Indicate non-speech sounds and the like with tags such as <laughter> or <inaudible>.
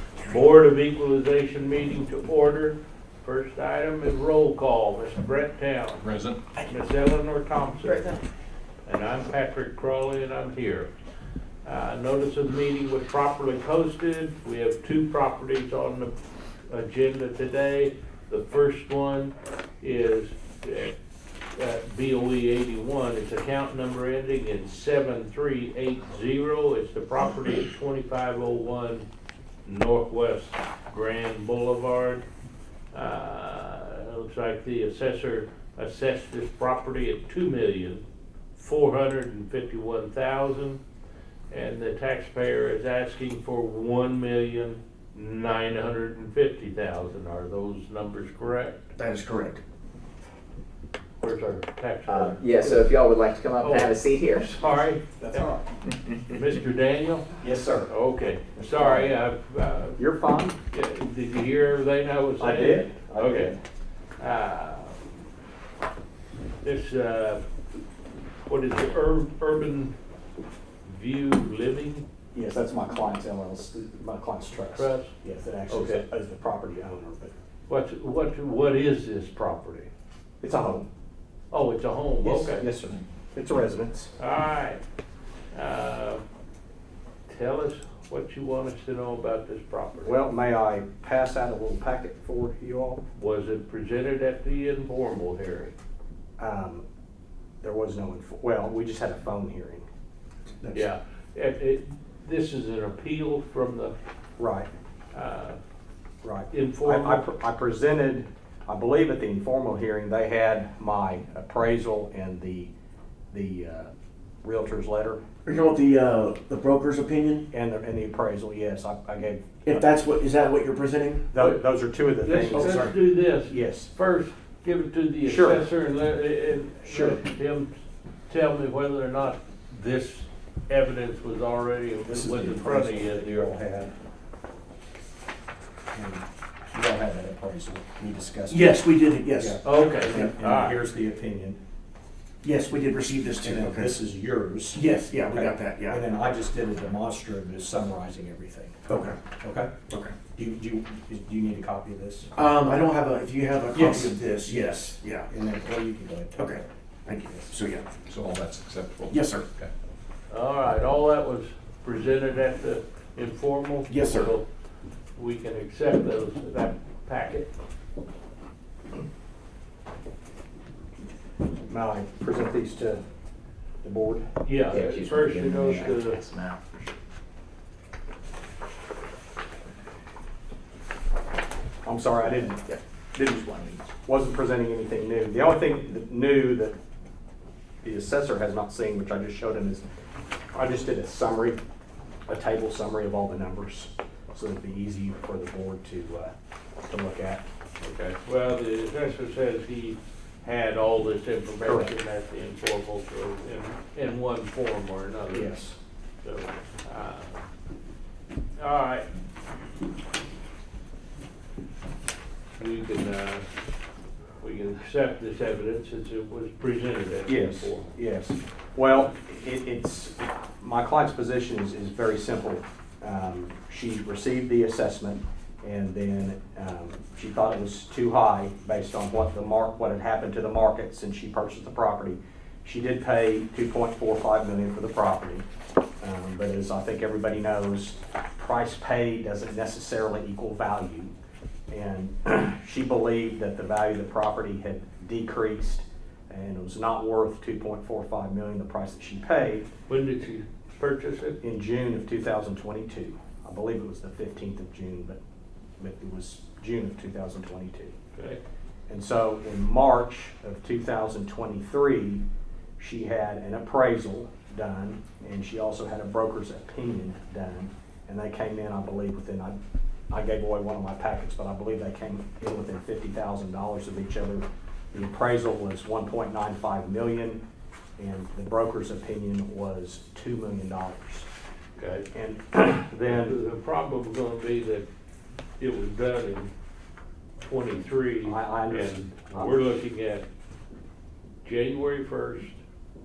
Board of Equalization meeting to order. First item is roll call. Mr. Brett Town, Present. Ms. Eleanor Thompson, and I'm Patrick Crawley, and I'm here. Uh, Notice of meeting was properly posted. We have two properties on the agenda today. The first one is at at BOE eighty-one, it's account number ending in seven three eight zero, it's the property at twenty-five oh one Northwest Grand Boulevard. Uh, it looks like the assessor assessed this property at two million, four hundred and fifty-one thousand, and the taxpayer is asking for one million, nine hundred and fifty thousand, are those numbers correct? That is correct. Where's our tax? Uh, lawyer? yeah, so if y'all would like to come up and have a seat here. Sorry, That's all Mr. Uh, Daniel? Yes, sir. Okay, sorry, I, uh, You're fine. yeah, did you hear everything I was saying? I did. I Okay. Uh, This, uh, what is it, Ur- Urban View Living Yes, that's my client's LLC, my client's trust. Trust? Yes, it actually is Okay. is the property owner, but What's, what, what is this property? it's a home. Oh, it's a home, Yes, okay. Yes, sir. It's a residence. All right. Uh, Tell us what you want us to know about this property. Well, may I pass out a little packet for you all? Was it presented at the informal hearing? Um, There was no, info- well, we just had a phone hearing. Yeah, it, it, this is an appeal from the, Right, uh, right. Informal. I- I pre- I presented, I believe at the informal hearing, they had my appraisal and the, the uh, Realtor's letter You know the uh, the broker's opinion. and the, and the appraisal, yes, I I gave. If that's what is that what you're presenting? Those, those are two of the let's, things. let's do this. Yes. First, give it to the Sure. assessor and let, and Sure. let him tell me whether or not this evidence was already, was in front of you. You all had. You all had that appraisal, we discussed. it. Yes, we did it. Yes, Yeah. Okay, And- all right. And here's the opinion, yes, we did receive this too. and then Okay. this is yours. Yes, yeah, we Okay. got that. Yeah. And then I just did a demonstrative summarizing everything, okay. okay? Okay. Do you, do you, do you need a copy of this? Um, I don't have a. If you have a copy Yes. of this, yes, yeah. And then, or you can go ahead. Okay. Thank you. So yeah. So all that's acceptable? Yes, sir. Okay. All right, all that was presented at the informal? Yes, sir. So We can accept those, that packet. May I present these to the board? Yeah, Yeah, she's first gonna it give goes me to that the text now. I'm sorry, I didn't, Yeah, this is one of these. wasn't presenting anything new. The only thing that new that the assessor has not seen, which I just showed him, is I just did a summary, a table summary of all the numbers, so it'd be easy for the board to, uh, to look at. Okay, well, the assessor says he had all this information Correct. at the informal, so in, in one form or another. Yes. So, uh, all right. We can, uh, we can accept this evidence since it was presented at the Yes, informal. yes. Well, it, it's, my client's position is, is very simple. Um, she received the assessment and then, um, she thought it was too high based on what the mark, what had happened to the market since she purchased the property. She did pay two point four five million for the property. Um, but as I think everybody knows, price paid doesn't necessarily equal value. And <clears throat> she believed that the value of the property had decreased and it was not worth two point four five million, the price that she paid When did you purchase it? in June of two thousand twenty-two. I believe it was the fifteenth of June, but, but it was June of two thousand twenty-two. Okay. And so in March of two thousand twenty-three, she had an appraisal done, and she also had a broker's opinion done. And they came in, I believe, within, I, I gave away one of my packets, but I believe they came in within fifty thousand dollars of each other. The appraisal was one point nine five million, and the broker's opinion was two million dollars. Okay. And <clears throat> then, The problem is gonna be that it was done in twenty-three. I- I understand. And we're looking at January first